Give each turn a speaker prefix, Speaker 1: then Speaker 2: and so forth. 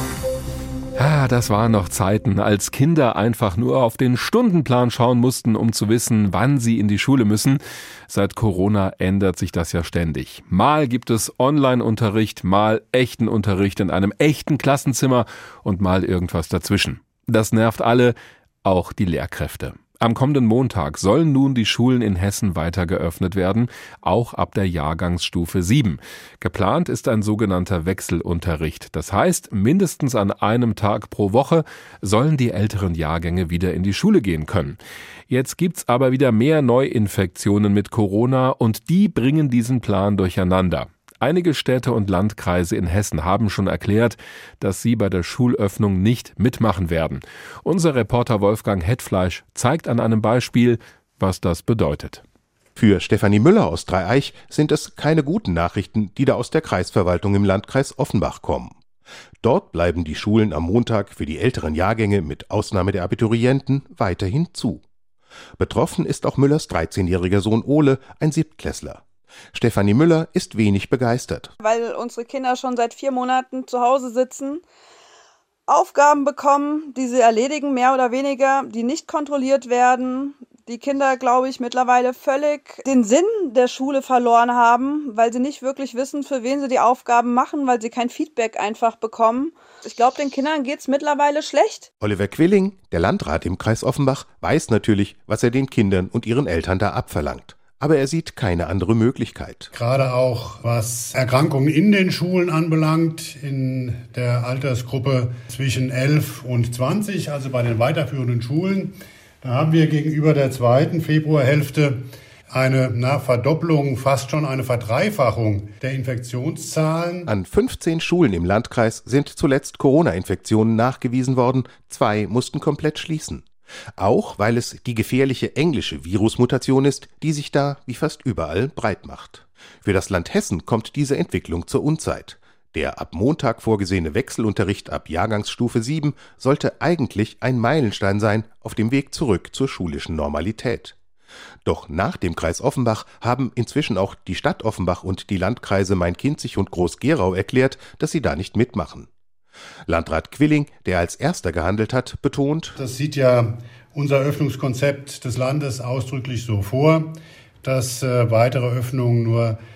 Speaker 1: Ah, das waren noch Zeiten, als Kinder einfach nur auf den Stundenplan schauen mussten, um zu wissen, wann sie in die Schule müssen. Seit Corona ändert sich das ja ständig. Mal gibt es Online-Unterricht, mal echten Unterricht in einem echten Klassenzimmer und mal irgendwas dazwischen. Das nervt alle, auch die Lehrkräfte. Am kommenden Montag sollen nun die Schulen in Hessen weiter geöffnet werden, auch ab der Jahrgangsstufe 7. Geplant ist ein sogenannter Wechselunterricht. Das heißt, mindestens an einem Tag pro Woche sollen die älteren Jahrgänge wieder in die Schule gehen können. Jetzt gibt's aber wieder mehr Neuinfektionen mit Corona und die bringen diesen Plan durcheinander. Einige Städte und Landkreise in Hessen haben schon erklärt, dass sie bei der Schulöffnung nicht mitmachen werden. Unser Reporter Wolfgang Hetfleisch zeigt an einem Beispiel, was das bedeutet.
Speaker 2: Für Stefanie Müller aus Dreieich sind es keine guten Nachrichten, die da aus der Kreisverwaltung im Landkreis Offenbach kommen. Dort bleiben die Schulen am Montag für die älteren Jahrgänge mit Ausnahme der Abiturienten weiterhin zu. Betroffen ist auch Müllers 13-jähriger Sohn Ole, ein Siebtklässler. Stefanie Müller ist wenig begeistert.
Speaker 3: Weil unsere Kinder schon seit vier Monaten zu Hause sitzen, Aufgaben bekommen, die sie erledigen, mehr oder weniger, die nicht kontrolliert werden. Die Kinder, glaube ich, mittlerweile völlig den Sinn der Schule verloren haben, weil sie nicht wirklich wissen, für wen sie die Aufgaben machen, weil sie kein Feedback einfach bekommen. Ich glaube, den Kindern geht es mittlerweile schlecht.
Speaker 2: Oliver Quilling, der Landrat im Kreis Offenbach, weiß natürlich, was er den Kindern und ihren Eltern da abverlangt aber er sieht keine andere Möglichkeit.
Speaker 4: Gerade auch was Erkrankungen in den Schulen anbelangt, in der Altersgruppe zwischen 11 und 20, also bei den weiterführenden Schulen, da haben wir gegenüber der zweiten Februarhälfte eine na, Verdopplung, fast schon eine Verdreifachung der Infektionszahlen.
Speaker 2: An 15 Schulen im Landkreis sind zuletzt Corona-Infektionen nachgewiesen worden. Zwei mussten komplett schließen. Auch weil es die gefährliche englische Virusmutation ist, die sich da wie fast überall breit macht. Für das Land Hessen kommt diese Entwicklung zur Unzeit. Der ab Montag vorgesehene Wechselunterricht ab Jahrgangsstufe 7 sollte eigentlich ein Meilenstein sein auf dem Weg zurück zur schulischen Normalität. Doch nach dem Kreis Offenbach haben inzwischen auch die Stadt Offenbach und die Landkreise Main-Kinzig und Groß-Gerau erklärt, dass sie da nicht mitmachen. Landrat Quilling, der als erster gehandelt hat, betont,
Speaker 4: das sieht ja unser Öffnungskonzept des Landes ausdrücklich so vor, dass äh, weitere Öffnungen nur